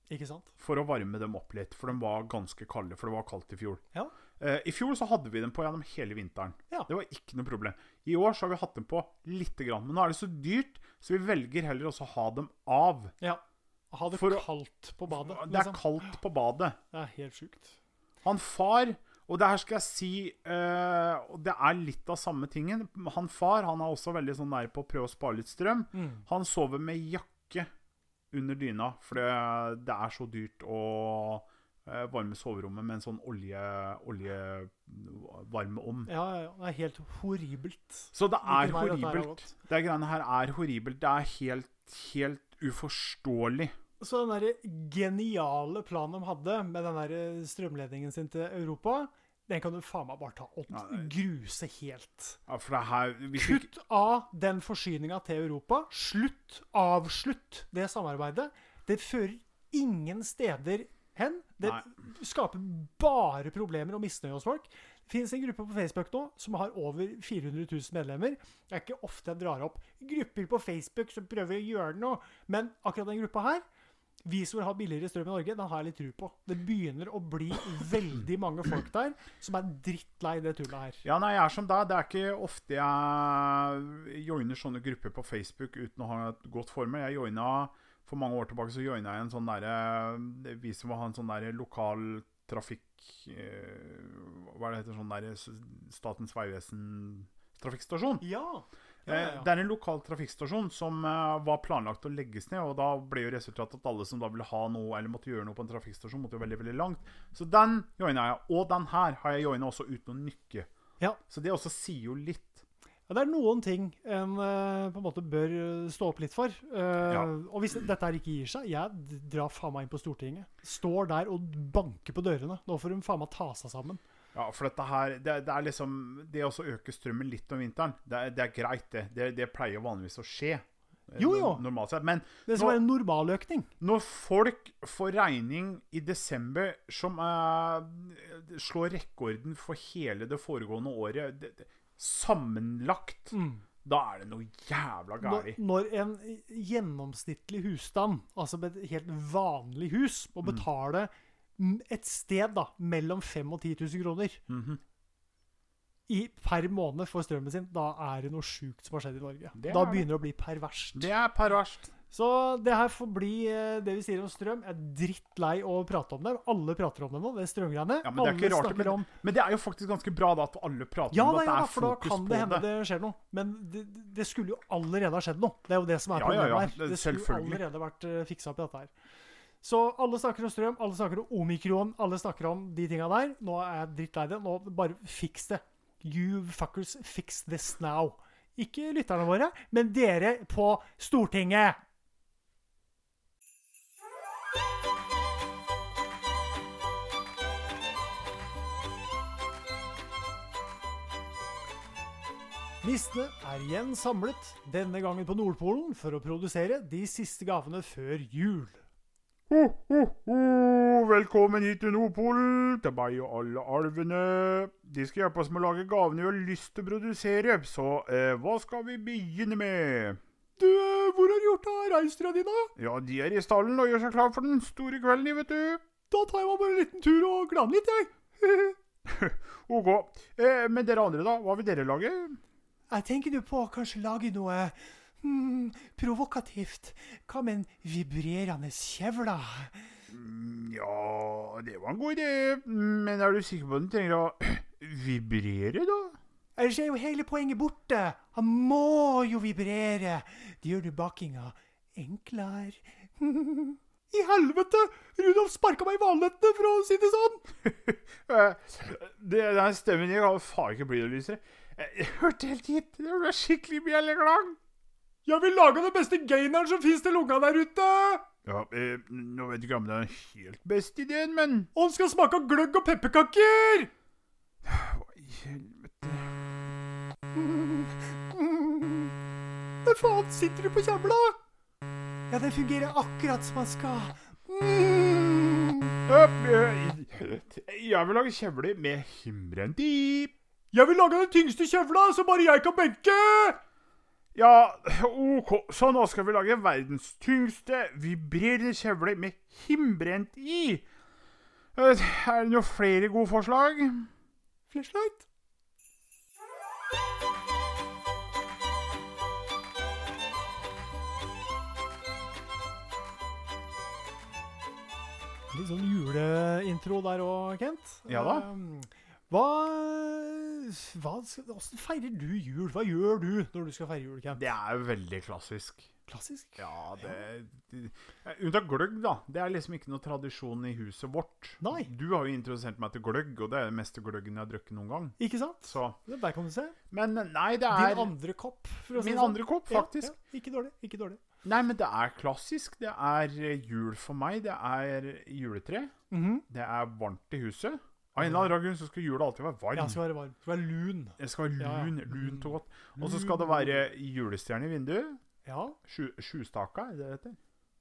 Ikke sant? for å varme dem opp litt. For de var ganske kalde, for det var kaldt i fjor. Ja. Eh, I fjor så hadde vi dem på gjennom hele vinteren. Ja. Det var ikke noe problem. I år så har vi hatt dem på lite grann, men nå er det så dyrt, så vi velger heller også å ha dem av. ja. Ha det For å- kaldt på badet. Det er Liksom. kaldt på badet. Det er helt sjukt. Han far, og det her skal jeg si eh, og Det er litt av samme tingen. Han far han er også veldig sånn nær på å prøve å spare litt strøm. Mm. Han sover med jakke under dyna, for det, det er så dyrt å eh, varme soverommet med en sånn olje oljevarmeovn. Ja, ja, ja. Det er helt horribelt. Så det er Hvilken vei dette her har horribelt. gått. Det greiene her er horribelt. Det er helt, helt uforståelig. Så den der geniale planen de hadde med den der eh, strømledningen sin til Europa, den kan du faen meg bare ta og Ja, det- gruse helt. Ja, for det her hvis vi- Kutt av den forsyninga til Europa. Slutt. Avslutt det samarbeidet. Det fører ingen steder hen. Det Nei. skaper bare problemer og misnøye hos folk. Det finnes en gruppe på Facebook nå som har over 400 000 medlemmer. Det er ikke ofte jeg drar opp grupper på Facebook som prøver å gjøre noe, men akkurat den gruppa her vi som vil ha billigere strøm i Norge, den har jeg litt tru på. Det begynner å bli veldig mange folk der som er drittlei det tullet her. Ja, nei, jeg er som deg. Det er ikke ofte jeg joiner sånne grupper på Facebook uten å ha et godt formel. Jeg joina for mange år tilbake så joina jeg en sånn derre Vi som har en sånn derre lokal trafikk eh, Hva er det heter sånn derre s- Statens vegvesen trafikkstasjon. Ja. Eh, Det er en lokal trafikkstasjon som eh, var planlagt å legges ned, og da ble jo resultatet at alle som da ville ha noe eller måtte gjøre noe på en trafikkstasjon, måtte jo veldig veldig langt. Så den joina jeg. Og den her har jeg joina også uten å nykke. Ja. Så det også sier jo litt. Ja, det er noen ting en eh, på en måte bør eh, stå opp litt for. Eh, Ja. Og hvis dette her ikke gir seg, jeg d- drar faen meg inn på Stortinget. Står der og banker på dørene. Nå får de faen meg ta seg sammen. Ja, for dette her, det, det er liksom Det å også øke strømmen litt om vinteren, det er, det er greit, det. det. Det pleier vanligvis å skje. eh, Jo, no- jo. Normalt sett. Men Det skal Nå- være en normaløkning. når folk får regning i desember som eh, slår rekorden for hele det foregående året det, det, sammenlagt, Mm. da er det noe jævla Når, gærent. når en gjennomsnittlig husstand, altså med et helt vanlig hus, må betale mm, et sted da, mellom 5 og 10 000 kroner Mhm. i, per måned for strømmen sin, da er det noe sjukt som har skjedd i Norge. Det Da er det. begynner det å bli perverst. Det er perverst. Så det her får bli eh, det vi sier om strøm. Jeg er drittlei å prate om det. Alle prater om det nå, det er strømgreiene. Ja, men, det er ikke Alle rart, snakker men, om men det er jo faktisk ganske bra da at alle prater ja, om da, at ja, det da, er for da fokus kan på det hende det. skjer noe. Men det, det skulle jo allerede ha skjedd noe. Det er jo det som er Ja, ja, problemet ja. her. Det- Det skulle jo selvfølgelig. allerede vært eh, fiksa opp i dette her. Så alle snakker om strøm, alle snakker om omikron, alle snakker om de tinga der. Nå er jeg drittlei det. Nå bare fiks det. You fuckers fix this now. Ikke lytterne våre, men dere på Stortinget. Nissene er igjen samlet, denne gangen på Nordpolen, for å produsere de siste gavene før jul. Ho, ho, ho! Velkommen hit til Nordpolen! Til meg og alle alvene. De skal hjelpe oss med å lage gavene vi har lyst til å produsere. Så eh, hva skal vi begynne med? Du, hvor har du gjort av reinsdyra dine? Ja, de er i stallen og gjør seg klar for den store kvelden, de, vet du. Da tar jeg meg bare en liten tur og glaner litt, jeg. Ok. Eh, men dere andre, da? Hva vil dere lage? Jeg tenker du på å kanskje lage noe hmm, provokativt. Hva med en vibrerende kjevle? Mm, Ja, det var en god idé. Men er du sikker på at den trenger å vibrere, da? Ellers er jo hele poenget borte. Han må jo vibrere. Det gjør du bakinga enklere. I helvete! Rudolf sparka meg i valnøttene, for å si det sånn. Eh, Det, den stemmen jeg har faen ikke blitt noe lysere. Eh, Jeg hørte helt hit. Det var skikkelig bjelleklang. Jeg vil lage den beste gaineren som fins til unga der ute. Ja, eh, nå vet jeg ikke om det er den helt beste ideen, men Og den skal smake av gløgg og pepperkaker. Hva i helvete? Hva faen sitter du på kjevla? Ja, den fungerer akkurat som den skal. Mm. Eh, eh, Jeg vil lage kjevler med himrent i. Jeg vil lage den tyngste kjevla som bare jeg kan benke! Ja, ok, så nå skal vi lage verdens tyngste vibrerende kjevle med himbrent i. Eh, Er det noen flere gode forslag? Flashlight? Litt sånn juleintro der òg, Kent. Ja da. Ehm, Hva, hva skal, Hvordan feirer du jul? Hva gjør du når du skal feire jul, Kent? Det er jo veldig klassisk. Klassisk? Ja, det, det eh, Unntatt gløgg, da. Det er liksom ikke noe tradisjon i huset vårt. Nei. Du har jo introdusert meg til gløgg, og det er den meste gløggen jeg har drukket noen gang. Ikke sant? Så, Det Der kan du se. men nei, det er Din andre kopp. For å si min det sånn. andre kopp, Ja, faktisk. Ja, ikke dårlig. ikke dårlig. Nei, men det er klassisk. Det er eh, jul for meg. Det er juletre. Mhm. Det er varmt i huset. Av en eller annen grunn så skal jula alltid Ja, være varm. den skal være varm. Den Skal være lun. Det skal være Ja, ja. lun, lunt og godt. Og så skal det være julestjerne i vinduet. Ja. Sju, sjustaka, er det det heter?